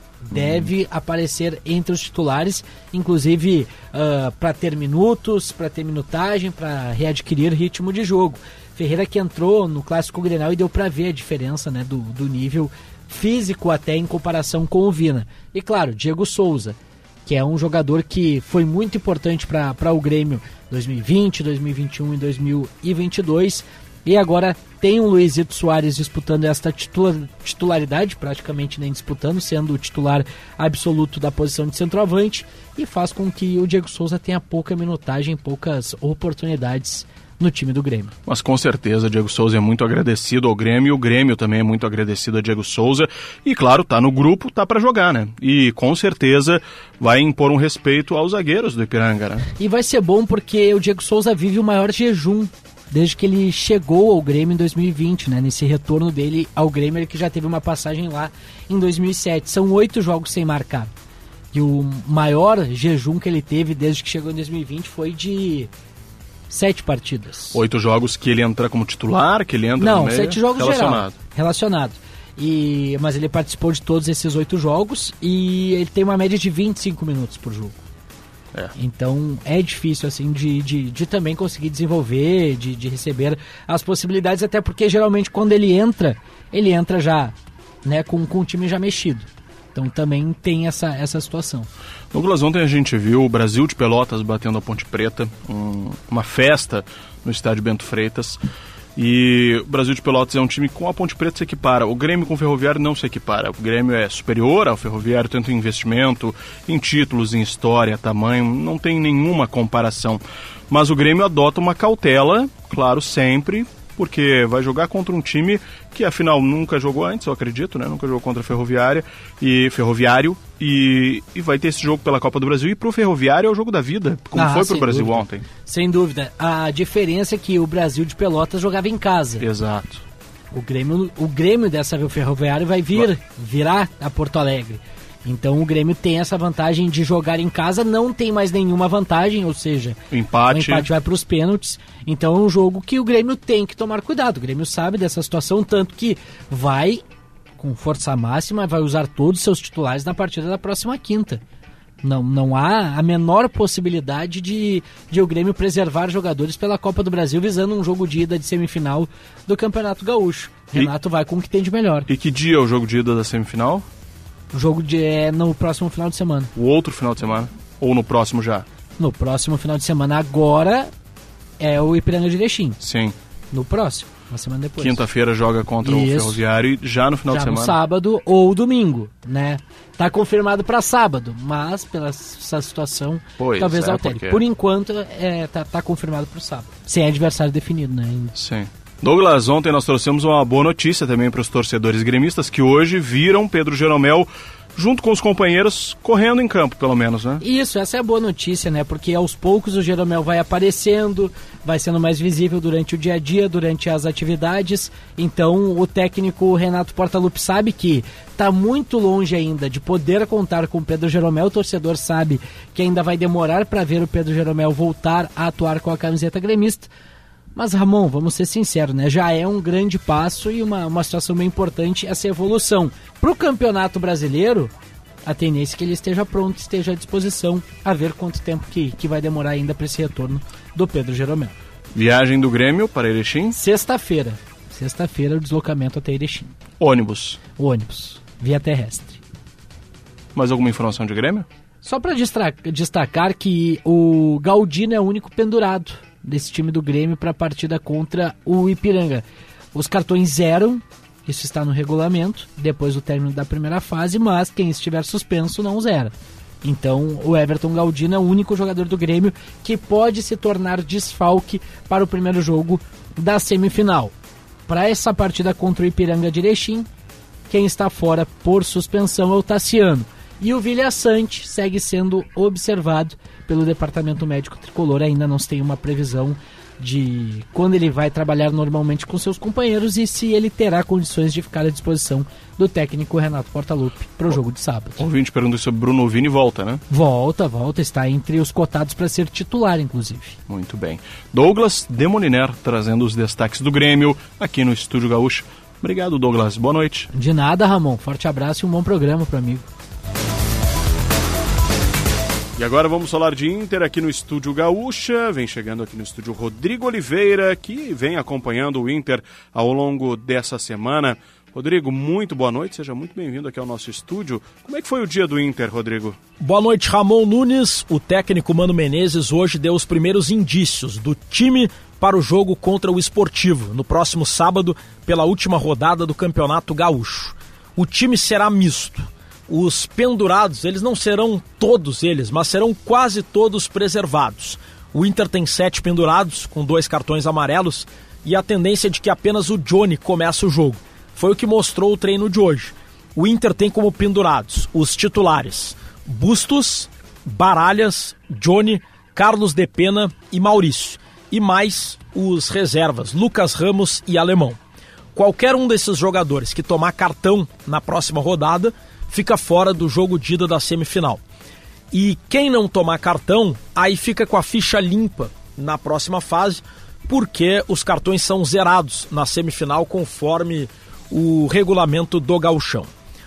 deve aparecer entre os titulares, inclusive uh, para ter minutos, para ter minutagem, para readquirir ritmo de jogo. Ferreira que entrou no Clássico Grenal e deu para ver a diferença né, do, do nível físico até em comparação com o Vina. E claro, Diego Souza, que é um jogador que foi muito importante para o Grêmio 2020, 2021 e 2022. E agora tem o Luizito Soares disputando esta titularidade, praticamente nem disputando, sendo o titular absoluto da posição de centroavante, e faz com que o Diego Souza tenha pouca minutagem, poucas oportunidades no time do Grêmio. Mas com certeza, Diego Souza é muito agradecido ao Grêmio, o Grêmio também é muito agradecido a Diego Souza, e claro, tá no grupo, tá para jogar, né? E com certeza vai impor um respeito aos zagueiros do Ipiranga, né? E vai ser bom porque o Diego Souza vive o maior jejum desde que ele chegou ao Grêmio em 2020, né? Nesse retorno dele ao Grêmio, ele que já teve uma passagem lá em 2007. São oito jogos sem marcar. E o maior jejum que ele teve desde que chegou em 2020 foi de sete partidas. Oito jogos que ele entra como titular, que ele entra Não, meio, sete jogos relacionado. Geral, relacionado. E, mas ele participou de todos esses oito jogos e ele tem uma média de 25 minutos por jogo. É. Então é difícil assim de, de, de também conseguir desenvolver, de, de receber as possibilidades, até porque geralmente quando ele entra, ele entra já né, com, com o time já mexido. Então também tem essa, essa situação. Douglas, ontem a gente viu o Brasil de Pelotas batendo a Ponte Preta, um, uma festa no estádio Bento Freitas. E o Brasil de Pelotas é um time com a Ponte Preta se equipara. O Grêmio com o Ferroviário não se equipara. O Grêmio é superior ao Ferroviário, tanto em investimento, em títulos, em história, tamanho, não tem nenhuma comparação. Mas o Grêmio adota uma cautela, claro, sempre, porque vai jogar contra um time que afinal nunca jogou antes, eu acredito, né? Nunca jogou contra a Ferroviária e Ferroviário e, e vai ter esse jogo pela Copa do Brasil e pro Ferroviário é o jogo da vida, como ah, foi pro Brasil dúvida. ontem. Sem dúvida. A diferença é que o Brasil de Pelotas jogava em casa. Exato. O Grêmio, o Grêmio dessa vez o Ferroviário vai vir, virar a Porto Alegre. Então o Grêmio tem essa vantagem de jogar em casa, não tem mais nenhuma vantagem, ou seja, o empate, o empate vai para os pênaltis. Então é um jogo que o Grêmio tem que tomar cuidado. O Grêmio sabe dessa situação, tanto que vai com força máxima, vai usar todos os seus titulares na partida da próxima quinta. Não, não há a menor possibilidade de, de o Grêmio preservar jogadores pela Copa do Brasil visando um jogo de ida de semifinal do Campeonato Gaúcho. Renato e, vai com o que tem de melhor. E que dia é o jogo de ida da semifinal? O jogo de, é no próximo final de semana. O outro final de semana? Ou no próximo já? No próximo final de semana. Agora é o Ipiranga de Erechim. Sim. No próximo, uma semana depois. Quinta-feira joga contra Isso. o Ferroviário e já no final já de semana. no sábado ou domingo, né? Tá confirmado para sábado, mas pela essa situação pois, talvez é, altere. Porque... Por enquanto, é, tá, tá confirmado para sábado. Sem adversário definido, né? Ainda. Sim. Douglas, ontem nós trouxemos uma boa notícia também para os torcedores gremistas que hoje viram Pedro Jeromel junto com os companheiros, correndo em campo, pelo menos, né? Isso, essa é a boa notícia, né? Porque aos poucos o Jeromel vai aparecendo, vai sendo mais visível durante o dia a dia, durante as atividades. Então, o técnico Renato Portaluppi sabe que está muito longe ainda de poder contar com o Pedro Jeromel. O torcedor sabe que ainda vai demorar para ver o Pedro Jeromel voltar a atuar com a camiseta gremista mas, Ramon, vamos ser sinceros, né? Já é um grande passo e uma, uma situação bem importante essa evolução. Para o Campeonato Brasileiro, a tendência é que ele esteja pronto, esteja à disposição, a ver quanto tempo que, que vai demorar ainda para esse retorno do Pedro Jeromel. Viagem do Grêmio para Erechim? Sexta-feira. Sexta-feira o deslocamento até Erechim. Ônibus? Ônibus. Via terrestre. Mais alguma informação de Grêmio? Só para destacar que o Galdino é o único pendurado desse time do Grêmio para a partida contra o Ipiranga. Os cartões zeram, isso está no regulamento, depois do término da primeira fase, mas quem estiver suspenso não zera. Então, o Everton Galdino é o único jogador do Grêmio que pode se tornar desfalque para o primeiro jogo da semifinal. Para essa partida contra o Ipiranga de Erechim, quem está fora por suspensão é o Tassiano. E o Vilha Sante segue sendo observado pelo Departamento Médico Tricolor. Ainda não se tem uma previsão de quando ele vai trabalhar normalmente com seus companheiros e se ele terá condições de ficar à disposição do técnico Renato Portaluppi para o jogo de sábado. O ouvinte pergunta sobre Bruno Vini volta, né? Volta, volta, está entre os cotados para ser titular, inclusive. Muito bem. Douglas Demoliner trazendo os destaques do Grêmio aqui no Estúdio Gaúcho. Obrigado, Douglas. Boa noite. De nada, Ramon. Forte abraço e um bom programa para amigo. E agora vamos falar de Inter aqui no estúdio Gaúcha. Vem chegando aqui no estúdio Rodrigo Oliveira, que vem acompanhando o Inter ao longo dessa semana. Rodrigo, muito boa noite, seja muito bem-vindo aqui ao nosso estúdio. Como é que foi o dia do Inter, Rodrigo? Boa noite, Ramon Nunes. O técnico Mano Menezes hoje deu os primeiros indícios do time para o jogo contra o Esportivo, no próximo sábado, pela última rodada do Campeonato Gaúcho. O time será misto os pendurados, eles não serão todos eles, mas serão quase todos preservados. O Inter tem sete pendurados, com dois cartões amarelos, e a tendência é de que apenas o Johnny comece o jogo. Foi o que mostrou o treino de hoje. O Inter tem como pendurados os titulares Bustos, Baralhas, Johnny, Carlos de Pena e Maurício. E mais os reservas, Lucas Ramos e Alemão. Qualquer um desses jogadores que tomar cartão na próxima rodada fica fora do jogo de ida da semifinal. E quem não tomar cartão, aí fica com a ficha limpa na próxima fase, porque os cartões são zerados na semifinal conforme o regulamento do gauchão.